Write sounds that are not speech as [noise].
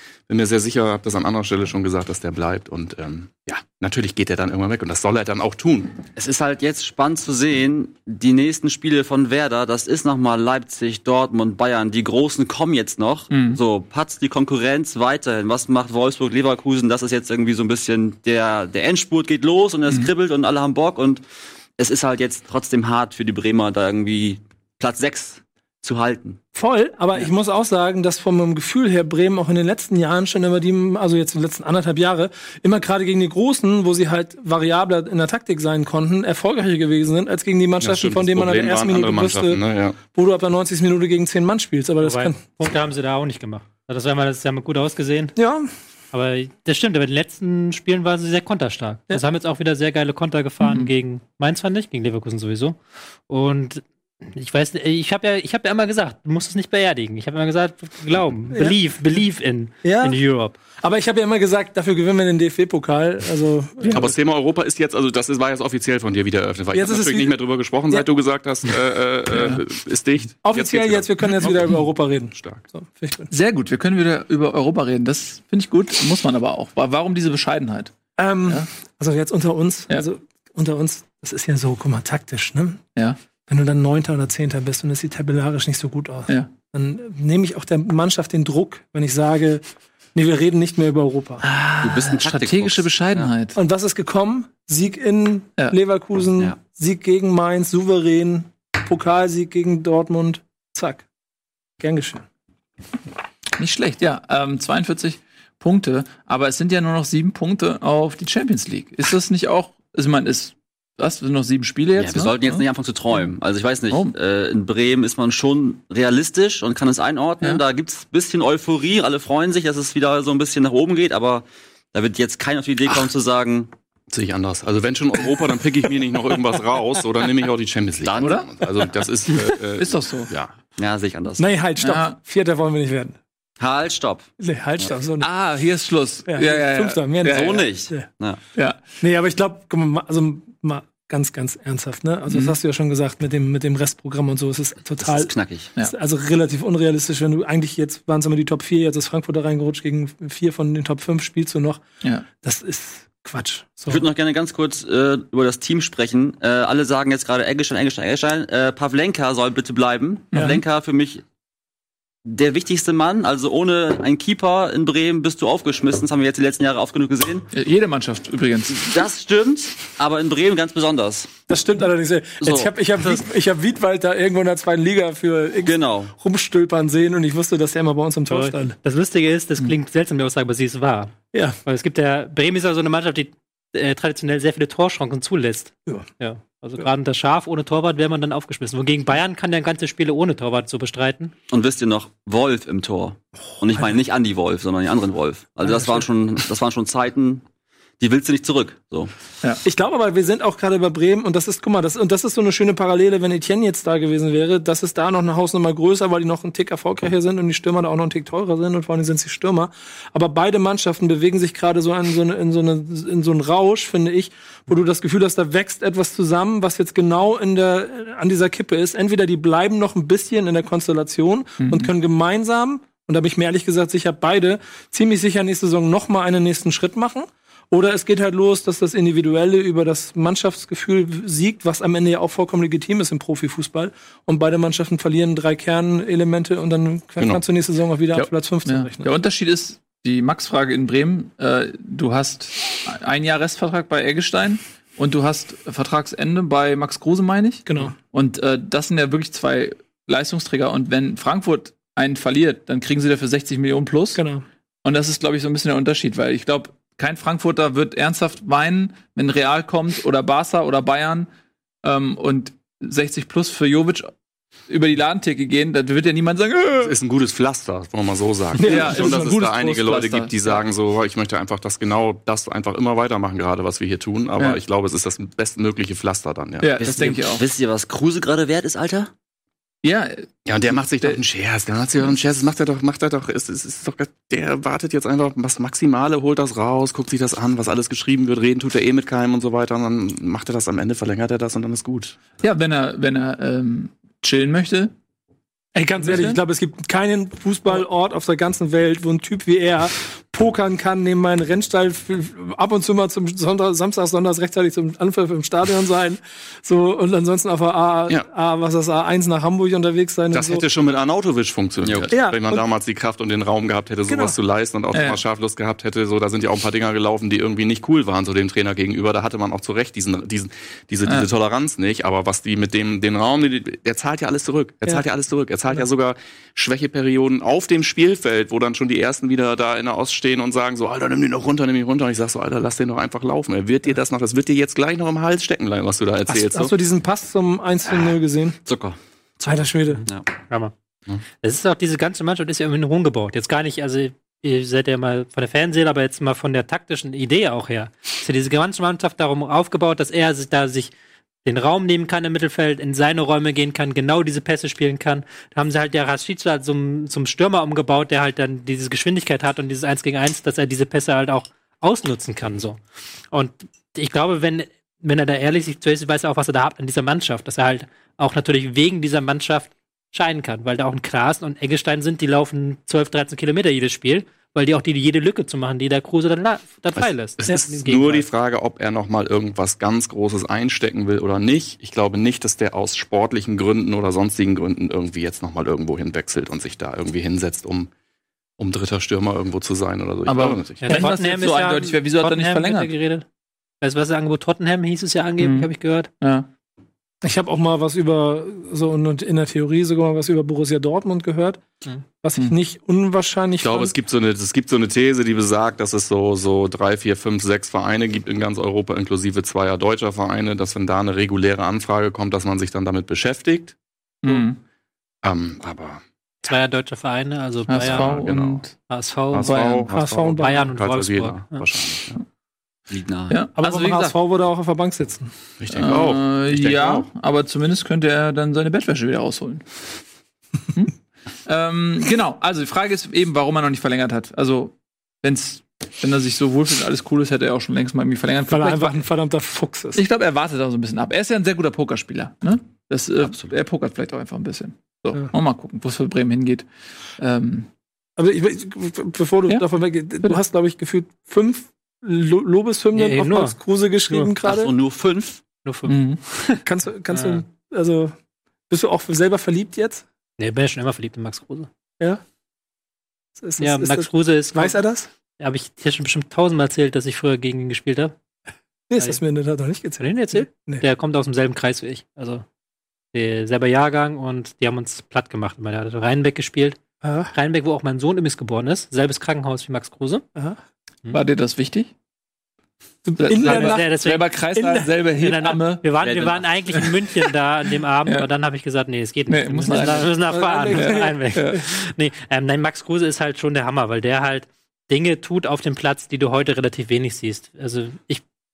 bin mir sehr sicher, habe das an anderer Stelle schon gesagt, dass der bleibt. Und ähm, ja, natürlich geht er dann irgendwann weg und das soll er dann auch tun. Es ist halt jetzt spannend zu sehen, die nächsten Spiele von Werder, das ist nochmal Leipzig, Dortmund, Bayern, die Großen kommen jetzt noch. Mhm. So, patzt die Konkurrenz weiterhin. Was macht Wolfsburg, Leverkusen? Das ist jetzt irgendwie so ein bisschen der, der Endspurt geht los und es Mhm. kribbelt und alle haben Bock und es ist halt jetzt trotzdem hart für die Bremer, da irgendwie Platz 6 zu halten. Voll, aber ich muss auch sagen, dass von meinem Gefühl her Bremen auch in den letzten Jahren schon immer die, also jetzt in den letzten anderthalb Jahre, immer gerade gegen die Großen, wo sie halt variabler in der Taktik sein konnten, erfolgreicher gewesen sind, als gegen die Ja, Mannschaften, stimmt, von denen das man in der Problem ersten waren andere Minute wusste, Mannschaften, ne? ja. wo du ab der 90. Minute gegen zehn Mann spielst. Aber das Wobei, kann, Also Punkte haben sie da auch nicht gemacht. Das haben wir letztes Jahr mal gut ausgesehen. ja, Aber das stimmt, aber in den letzten Spielen waren sie sehr konterstark. Das haben jetzt auch wieder sehr geile Konter gefahren Mhm. gegen Mainz, fand ich, gegen Leverkusen sowieso. Und ich weiß, ich habe ja, ich hab ja immer gesagt, du musst es nicht beerdigen. Ich habe immer gesagt, glauben, believe, believe in, Ja. in Europe. Aber ich habe ja immer gesagt, dafür gewinnen wir den DFB-Pokal. Also Aber das Thema Europa ist jetzt, also das ist, war jetzt offiziell von dir wieder eröffnet, weil Jetzt ich hab ist es natürlich wie- nicht mehr drüber gesprochen, Ja. seit du gesagt hast, äh, äh, äh, ist dicht. offiziell jetzt, geht's wieder. wir können jetzt wieder über Europa reden. Stark. So, finde ich gut. Sehr gut, wir können wieder über Europa reden. Das finde ich gut, muss man aber auch. Wa- Warum diese Bescheidenheit? Ähm, Ja. Also jetzt unter uns, Ja. also unter uns, das ist ja so, guck mal, taktisch, ne? Ja. Wenn du dann Neunter oder Zehnter bist und es sieht tabellarisch nicht so gut aus, Ja. dann nehme ich auch der Mannschaft den Druck, wenn ich sage, nee, wir reden nicht mehr über Europa. Ah. Du bist ein Strategische Taktikfuchs. Bescheidenheit. Und was ist gekommen? Sieg in Ja. Leverkusen, Ja. Sieg gegen Mainz, souverän, Pokalsieg gegen Dortmund, zack. Gern geschehen. Nicht schlecht, ja. Ähm, 42 Punkte, aber es sind ja nur noch sieben Punkte auf die Champions League. Ist das nicht auch, also ich meine, ist, was, sind noch sieben Spiele jetzt? ja, wir ne? sollten jetzt Ja. Oh. nicht anfangen zu träumen. Also ich weiß nicht, Warum? äh, in Bremen ist man schon realistisch und kann es einordnen. Ja. Da gibt's ein bisschen Euphorie, alle freuen sich, dass es wieder so ein bisschen nach oben geht, aber da wird jetzt keiner auf die Idee kommen zu sagen, Sehe ich anders. Also wenn schon Europa, dann pick ich mir nicht noch irgendwas raus oder nehme ich auch die Champions League. Dann, oder? Also das ist, äh, äh, Ist doch so. ja. ja, sehe ich anders. Ne. Nee, halt, stopp. Ja. Vierter wollen wir nicht werden. Halt, stopp. Nee, halt, stopp. So Ah, hier ist Schluss. Ja, Fünfter, mehr nicht. ja, So ja, nicht. Ja. Ja. ja. Nee, aber ich glaube, also mal ganz, ganz ernsthaft, ne? Also, das hast du ja schon gesagt, mit dem, mit dem Restprogramm und so, es ist Mhm. Das total, ist knackig. Ja. ist also relativ unrealistisch, wenn du eigentlich jetzt waren es immer die Top 4, jetzt ist Frankfurt da reingerutscht, gegen vier von den Top 5 spielst du noch. Ja. Das ist Quatsch. So. Ich würde noch gerne ganz kurz äh, über das Team sprechen. Äh, alle sagen jetzt gerade Eggestein, Eggestein, Eggestein. Äh, Pavlenka soll bitte bleiben. Pavlenka für mich der wichtigste Mann. Also ohne einen Keeper in Bremen bist du aufgeschmissen. Das haben wir jetzt die letzten Jahre oft genug gesehen. Äh, Jede Mannschaft übrigens. Das stimmt, aber in Bremen ganz besonders. Das stimmt allerdings. Jetzt, So. ich habe ich hab Wied, ich hab Wiedwald da irgendwo in der zweiten Liga für X Genau. rumstülpern sehen und ich wusste, dass der immer bei uns im Tor Aber stand. das Lustige ist, Mhm. das klingt seltsam, die Aussage, aber sie ist wahr. Ja. Weil es gibt ja, Bremen ist ja so eine Mannschaft, die äh, traditionell sehr viele Torchancen zulässt. Ja. Also gerade unter Schaf ohne Torwart wäre man dann aufgeschmissen. Wohingegen Bayern kann ja ganze Spiele ohne Torwart so bestreiten. Und wisst ihr noch, Wolf im Tor. Und ich meine nicht Andy Wolf, sondern den anderen Wolf. Also das waren schon, das waren schon Zeiten, die willst du nicht zurück. So. Ich glaube aber, wir sind auch gerade über Bremen und das ist, guck mal, das, und das ist so eine schöne Parallele, wenn Etienne jetzt da gewesen wäre, das ist da noch eine Hausnummer größer, weil die noch einen Tick erfolgreicher sind und die Stürmer da auch noch einen Tick teurer sind und vor allem sind sie Stürmer. Aber beide Mannschaften bewegen sich gerade so, an, so eine, in, so eine, in so einen Rausch, finde ich, wo du das Gefühl hast, da wächst etwas zusammen, was jetzt genau in der, an dieser Kippe ist. Entweder die bleiben noch ein bisschen in der Konstellation und können gemeinsam, und da bin ich mir ehrlich gesagt sicher, beide ziemlich sicher nächste Saison noch mal einen nächsten Schritt machen. Oder es geht halt los, dass das Individuelle über das Mannschaftsgefühl siegt, was am Ende ja auch vollkommen legitim ist im Profifußball. Und beide Mannschaften verlieren drei Kernelemente und dann kann- Genau. kannst du nächste Saison auch wieder Ja. auf Platz 15 Ja. rechnen. Der Unterschied ist, die Max-Frage in Bremen, äh, du hast ein Jahr Restvertrag bei Eggestein und du hast Vertragsende bei Max Kruse, meine ich. Genau. Und äh, das sind ja wirklich zwei Leistungsträger. Und wenn Frankfurt einen verliert, dann kriegen sie dafür 60 Millionen plus. Genau. Und das ist, glaube ich, so ein bisschen der Unterschied, weil ich glaube, kein Frankfurter wird ernsthaft weinen, wenn Real kommt oder Barca oder Bayern ähm, und 60 plus für Jovic über die Ladentheke gehen. Da wird ja niemand sagen, äh, ist ein gutes Pflaster, wollen wir mal so sagen. Ja, Ja, es schon, ist dass ein es gutes da einige Leute Trostpflaster. gibt, die sagen so, ich möchte einfach das genau, das einfach immer weitermachen gerade, was wir hier tun. Aber Ja. ich glaube, es ist das bestmögliche Pflaster dann, ja. Ja, das ihr- denke ich auch. Wisst ihr, was Kruse gerade wert ist, Alter? Ja, Ja, und der macht sich doch einen Scherz. Der macht sich doch einen Scherz. Das macht er doch, macht er doch. Es, es ist doch, der wartet jetzt einfach was Maximale, holt das raus, guckt sich das an, was alles geschrieben wird, reden tut er eh mit keinem und so weiter. Und dann macht er das am Ende, verlängert er das und dann ist gut. ja wenn er, wenn er ähm, chillen möchte. Ey, ganz ehrlich, ich glaube, es gibt keinen Fußballort auf der ganzen Welt, wo ein Typ wie er pokern kann, neben meinen Rennstall f- ab und zu mal zum Sonntag, Samstag, Sonntags rechtzeitig zum Anpfiff im Stadion sein. So, und ansonsten auf der A, Ja. A was ist das, A1 nach Hamburg unterwegs sein. Das und so. hätte schon mit Arnautovic funktioniert. Jo. Ja, Wenn man und- damals die Kraft und den Raum gehabt hätte, sowas Genau. zu leisten und auch Ja. mal Scharflust gehabt hätte, so, da sind ja auch ein paar Dinger gelaufen, die irgendwie nicht cool waren, so dem Trainer gegenüber. Da hatte man auch zu Recht diesen, diesen, diese, diese Toleranz nicht. Aber was die mit dem, den Raum, die, die- der zahlt ja alles zurück. Er Ja. zahlt ja alles zurück. Er zahlt ja sogar Schwächeperioden auf dem Spielfeld, wo dann schon die ersten wieder da in der Ost stehen und sagen so, Alter, nimm den doch runter, nimm ihn runter. Und ich sag so, Alter, lass den doch einfach laufen. Er wird dir das noch, das wird dir jetzt gleich noch im Hals stecken bleiben, was du da erzählst. hast, hast du so. diesen Pass zum 1 zu 0 gesehen? Zucker. Alter Schwede. Hammer. Es ist auch, diese ganze Mannschaft ist ja irgendwie rumgebaut. Jetzt gar nicht, also ihr seid ja mal von der Fernsehen, aber jetzt mal von der taktischen Idee auch her. Ist ja diese ganze Mannschaft darum aufgebaut, dass er sich da sich den Raum nehmen kann im Mittelfeld, in seine Räume gehen kann, genau diese Pässe spielen kann. Da haben sie halt der Rashica zum, zum Stürmer umgebaut, der halt dann diese Geschwindigkeit hat und dieses 1 gegen 1, dass er diese Pässe halt auch ausnutzen kann, so. Und ich glaube, wenn, wenn er da ehrlich sich zuerst weiß, er auch was er da hat an dieser Mannschaft, dass er halt auch natürlich wegen dieser Mannschaft scheinen kann, weil da auch ein Klaassen und Eggestein sind, die laufen 12, 13 Kilometer jedes Spiel, weil die auch die, jede Lücke zu machen, die der Kruse dann la- dann freilässt. [laughs] Es Das ist nur die Frage, ob er noch mal irgendwas ganz Großes einstecken will oder nicht. Ich glaube nicht, dass der aus sportlichen Gründen oder sonstigen Gründen irgendwie jetzt noch mal irgendwo hinwechselt und sich da irgendwie hinsetzt, um, um dritter Stürmer irgendwo zu sein oder so. Ich Aber- glaube nicht. ja, Wenn das Tottenham jetzt so ist ja- eindeutig wäre, wieso hat er nicht Tottenham wird verlängert? ja Geredet. Weißt du, was das Angebot Tottenham hieß es ja angeblich, Mhm. habe ich gehört. Ja. Ich habe auch mal was über, so in, in der Theorie sogar mal was über Borussia Dortmund gehört, Mhm. was ich Mhm. nicht unwahrscheinlich Ich glaube, es gibt, so eine, es gibt so eine These, die besagt, dass es so, so drei, vier, fünf, sechs Vereine gibt in ganz Europa, inklusive zweier deutscher Vereine, dass wenn da eine reguläre Anfrage kommt, dass man sich dann damit beschäftigt. Mhm. Ähm, aber Zweier deutsche Vereine, also HSV Bayern, genau. und HSV, Bayern. HSV und Bayern und Karlsruhe, Wolfsburg. Jena, Ja. wahrscheinlich. ne? Ja. Liegt nahe. ja. aber also also wie gesagt, HSV würde auch auf der Bank sitzen. Ich denke auch. äh, Ich denke ja, auch. aber zumindest könnte er dann seine Bettwäsche wieder [laughs] rausholen. Hm? ähm, genau, also die Frage ist eben, warum er noch nicht verlängert hat. Also, wenn's, wenn er sich so wohlfühlt und alles cool ist, hätte er auch schon längst mal irgendwie verlängert. Weil er Vielleicht einfach ein verdammter Fuchs ist. Ich glaube, er wartet auch so ein bisschen ab. Er ist ja ein sehr guter Pokerspieler. Ne? Das, äh, er pokert vielleicht auch einfach ein bisschen. So, Ja. auch mal gucken, wo es für Bremen hingeht. Ähm, Aber Also ich, ich- bevor du Ja? davon weggehst, du hast, glaube ich, gefühlt fünf Lo Lobeshymnen Ja, eben auf nur. Max Kruse geschrieben Ach, gerade. und nur fünf? Nur fünf. mhm. Kannst, du- kannst Ah. du, also, bist du auch selber verliebt jetzt? Nee, ich bin ja schon immer verliebt in Max Kruse. Ist das- ja, ist Max das, Kruse ist. weiß er das? Habe ich dir schon bestimmt tausendmal erzählt, dass ich früher gegen ihn gespielt habe. Nee, ist das mir in der Tat noch nicht Hast du gezählt. den erzählt? Nee. Der kommt aus demselben Kreis wie ich. Also der- selber Jahrgang und die haben uns platt gemacht. Immer. Der hat Rheinbeck gespielt. Aha, Rheinbeck, wo auch mein Sohn übrigens geboren ist. Selbes Krankenhaus wie Max Kruse. aha. Hm? War dir das wichtig? In der selber- Nacht. Ja, deswegen- Selber Kreisler, selber in der Hebamme. Wir waren, Wer wir denn waren eigentlich in München da an dem [laughs] Abend, Ja. aber dann habe ich gesagt, nee, es geht Nee, nicht. wir muss müssen, nach nach, Rheinbeck. müssen nach Fahren. [laughs] Rheinbeck. Rheinbeck. Nee, ähm, nein, Max Kruse ist halt schon der Hammer, weil der halt Dinge tut auf dem Platz, die du heute relativ wenig siehst. Also ich